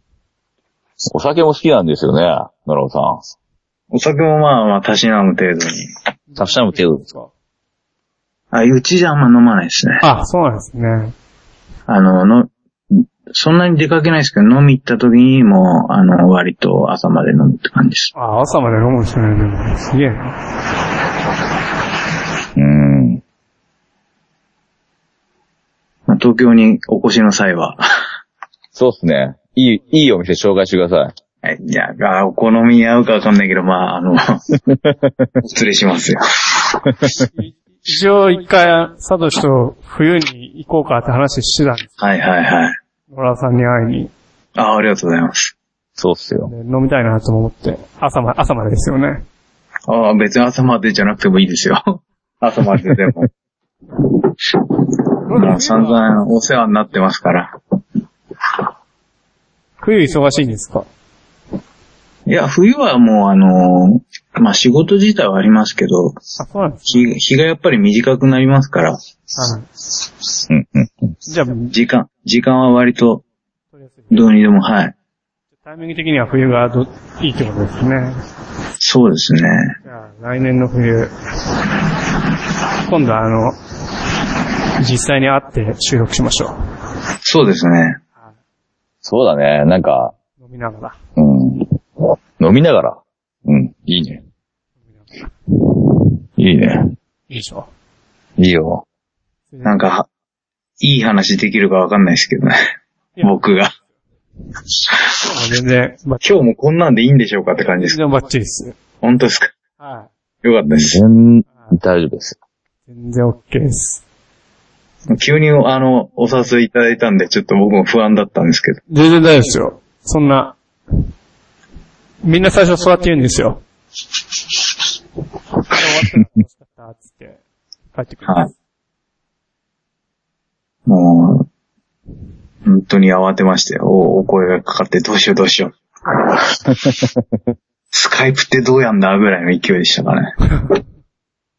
お酒も好きなんですよね、野良さん。お酒もまあまあ、たしなむ程度に。たしなむ程度ですかあ、うちじゃあんま飲まないですね。あ、そうなんですね。あの、の、そんなに出かけないですけど、飲み行った時にもう、あの、割と朝まで飲むって感じです。あ、朝まで飲むんですね。でもすげえな。うん。まあ、東京にお越しの際は。そうっすね。いい、いいお店紹介してください。 はいじゃあ、あお好みに合うかわかんないけど、まあ、 あの、失礼しますよ。一応一回、サトシと冬に行こうかって話してたんです。はいはいはい。野良さんに会いに。あありがとうございます。そうっすよ。で飲みたいなと思って。朝まで、朝までですよね。ああ、別に朝までじゃなくてもいいです よ。朝までで も。もう散々お世話になってますから。冬忙しいんですかいや、冬はもうあのーまあ、仕事自体はありますけど、あ、そうなんです日、日がやっぱり短くなりますから、はい。うんうん。じゃあ、時間、時間は割とどうにでも、はい。タイミング的には冬がどいいってことですね。そうですね。じゃあ、来年の冬、今度はあの、実際に会って収録しましょそうですね。そうだね。なんか、う。飲みながら。うん。飲みながら。うん。いいね。いいね。いいでしょいいよ。なんか、ははいい話できるかわかんないですけどね。僕が。全然、ばっ今日もこんなんでいいんでしょうかって感じで全すか然バッチリです。本当ですかはよかったです。全大丈夫です。い。全然 OK です。急にあの、お誘いいただいたんで、ちょっと僕も不安だったんですけど。全然大丈夫ですよ。そんな、みんな最初そうやって言うんですよ。終わったら楽しかった、つって、帰ってくるんです。もう、本当に慌てましたよ。お、お声がかかってどうしようどう しよう。スカイプってどうやんだぐらいの勢いでしたからね。